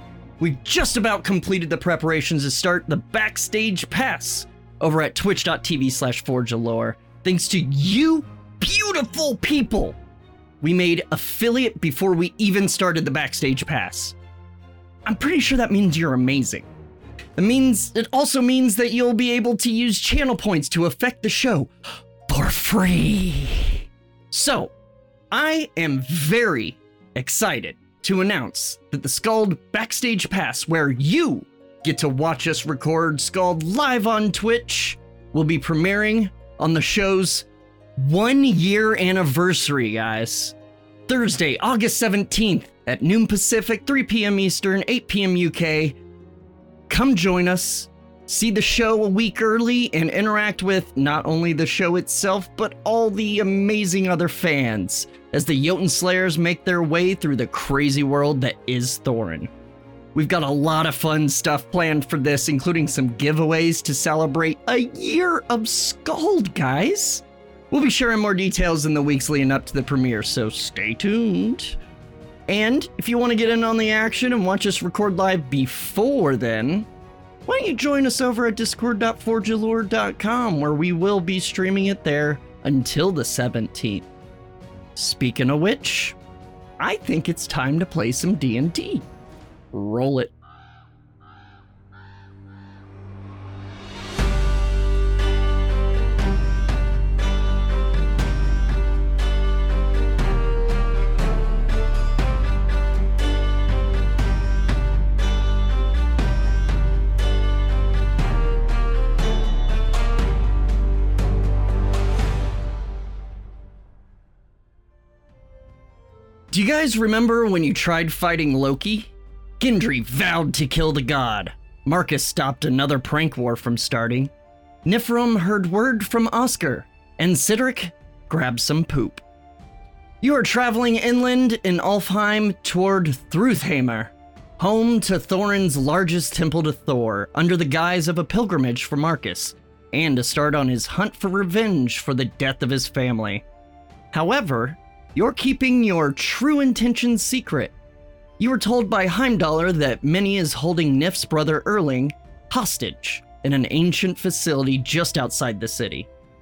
We've just about completed the preparations to start the backstage pass over at twitch.tv slash forge of lore. Thanks to you beautiful people we made affiliate before we even started the backstage pass. I'm pretty sure that means you're amazing. It means it also means that you'll be able to use channel points to affect the show for free. So, I am very excited to announce that the Scald Backstage Pass, where you get to watch us record Scald live on Twitch, will be premiering on the show's one year anniversary, guys. Thursday, August 17th at noon Pacific, 3 p.m. Eastern, 8 p.m. UK. Come join us, see the show a week early, and interact with not only the show itself, but all the amazing other fans as the Jotun Slayers make their way through the crazy world that is Thorin. We've got a lot of fun stuff planned for this, including some giveaways to celebrate a year of Scald, guys. We'll be sharing more details in the weeks leading up to the premiere, so stay tuned. And if you want to get in on the action and watch us record live before then, why don't you join us over at discord.forgealore.com where we will be streaming it there until the 17th. Speaking of which, I think it's time to play some D&D. Roll it. Do you guys remember when you tried fighting Loki? Gendry vowed to kill the god. Marcus stopped another prank war from starting. Nifrim heard word from Oscar, and Sidric grabbed some poop. You are traveling inland in Alfheim toward Thruthamir, home to Thorin's largest temple to Thor, under the guise of a pilgrimage for Marcus, and to start on his hunt for revenge for the death of his family. However, you're keeping your true intentions secret. You were told by Heimdallr that Minnie is holding Nif's brother Erling hostage in an ancient facility just outside the city.